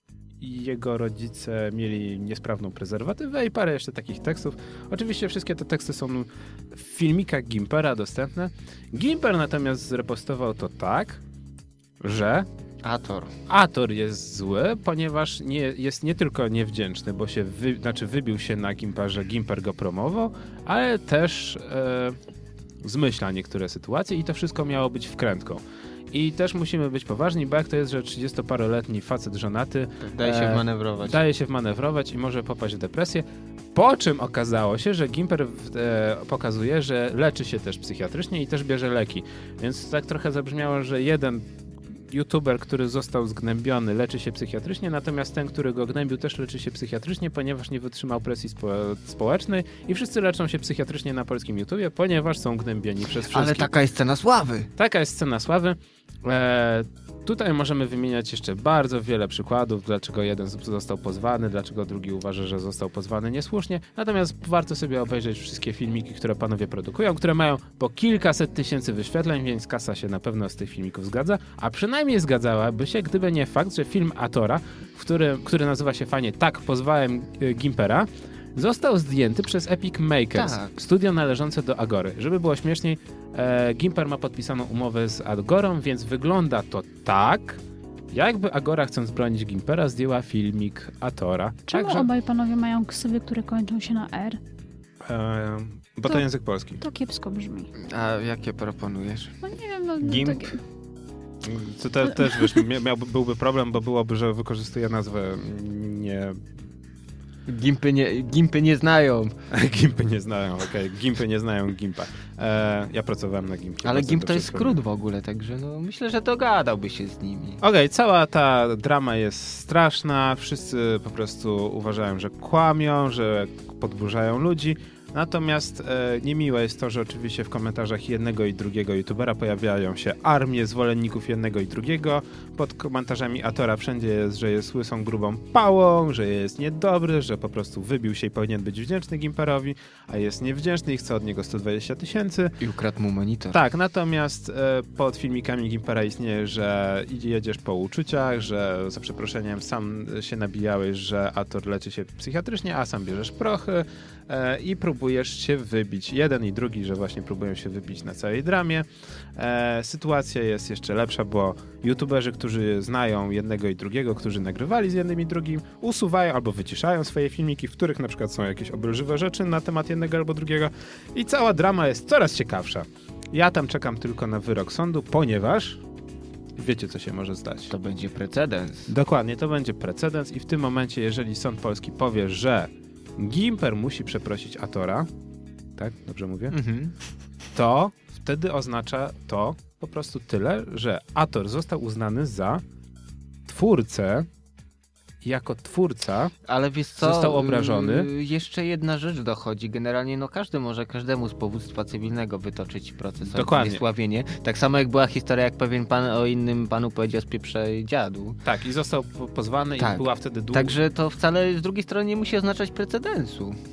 jego rodzice mieli niesprawną prezerwatywę i parę jeszcze takich tekstów. Oczywiście wszystkie te teksty są w filmikach Gimpera dostępne. Gimper natomiast zrepostował to tak, że Ator. Ator jest zły, ponieważ nie, jest nie tylko niewdzięczny, bo się wy, znaczy wybił się na Gimperze, Gimper go promował, ale też e, zmyśla niektóre sytuacje i to wszystko miało być wkrętką. I też musimy być poważni, bo jak to jest, że 30-paroletni facet żonaty Daje się E, wmanewrować. daje się wmanewrować i może popaść w depresję. Po czym okazało się, że Gimper e, pokazuje, że leczy się też psychiatrycznie i też bierze leki. Więc tak trochę zabrzmiało, że jeden youtuber, który został zgnębiony, leczy się psychiatrycznie, natomiast ten, który go gnębił, też leczy się psychiatrycznie, ponieważ nie wytrzymał presji spo społecznej i wszyscy leczą się psychiatrycznie na polskim YouTubie, ponieważ są gnębieni przez wszystkich. Ale taka jest cena sławy. Taka jest scena sławy. E, tutaj możemy wymieniać jeszcze bardzo wiele przykładów, dlaczego jeden został pozwany, dlaczego drugi uważa, że został pozwany niesłusznie. Natomiast warto sobie obejrzeć wszystkie filmiki, które panowie produkują, które mają po kilkaset tysięcy wyświetleń, więc kasa się na pewno z tych filmików zgadza. A przynajmniej zgadzałaby się, gdyby nie fakt, że film Atora, w którym, który nazywa się fajnie Tak, pozwałem e, Gimpera, został zdjęty przez Epic Makers, Tak. studio należące do Agory. Żeby było śmieszniej, e, Gimper ma podpisaną umowę z Agorą, więc wygląda to tak, jakby Agora chcąc bronić Gimpera zdjęła filmik Atora. Czemu Także, obaj panowie mają ksywy, które kończą się na R? e, bo to, To- język polski. To kiepsko brzmi. A jakie proponujesz? No nie wiem, no... Gimp? takie- To te, też wiesz, byłby problem, bo byłoby, że wykorzystuje nazwę nie... Gimpy nie, gimpy nie znają. Gimpy nie znają, okej, Gimpy nie znają Gimpa. E, ja pracowałem na Gimpie. Ale gimp to jest skrót w ogóle, także no myślę, że dogadałby się z nimi. Okej, cała ta drama jest straszna. Wszyscy po prostu uważają, że kłamią, że podburzają ludzi. Natomiast e, niemiłe jest to, że oczywiście w komentarzach jednego i drugiego youtubera pojawiają się armie zwolenników jednego i drugiego. Pod komentarzami Atora wszędzie jest, że jest łysą grubą pałą, że jest niedobry, że po prostu wybił się i powinien być wdzięczny Gimperowi, a jest niewdzięczny i chce od niego 120 tysięcy. I ukradł mu monitor. Tak, natomiast e, pod filmikami Gimpera istnieje, że jedziesz po uczuciach, że za przeproszeniem sam się nabijałeś, że Ator leczy się psychiatrycznie, a sam bierzesz prochy e, i próbujesz się wybić. Jeden i drugi, że właśnie próbują się wybić na całej dramie. E, sytuacja jest jeszcze lepsza, bo youtuberzy, którzy znają jednego i drugiego, którzy nagrywali z jednym i drugim, usuwają albo wyciszają swoje filmiki, w których na przykład są jakieś obelżywe rzeczy na temat jednego albo drugiego i cała drama jest coraz ciekawsza. Ja tam czekam tylko na wyrok sądu, ponieważ wiecie, co się może stać. To będzie precedens. Dokładnie, to będzie precedens i w tym momencie, jeżeli sąd polski powie, że Gimper musi przeprosić Atora, tak, dobrze mówię, Mhm. to wtedy oznacza to po prostu tyle, że Ator został uznany za twórcę jako twórca Ale wiesz co? Został obrażony. yy, Jeszcze jedna rzecz dochodzi. Generalnie no każdy może każdemu z powództwa cywilnego wytoczyć proces o Dokładnie. zniesławienie. Tak samo jak była historia, jak pewien pan o innym panu powiedział z pieprze dziadu. tak i został po- pozwany i Tak. była wtedy długa Także to wcale z drugiej strony nie musi oznaczać precedensu.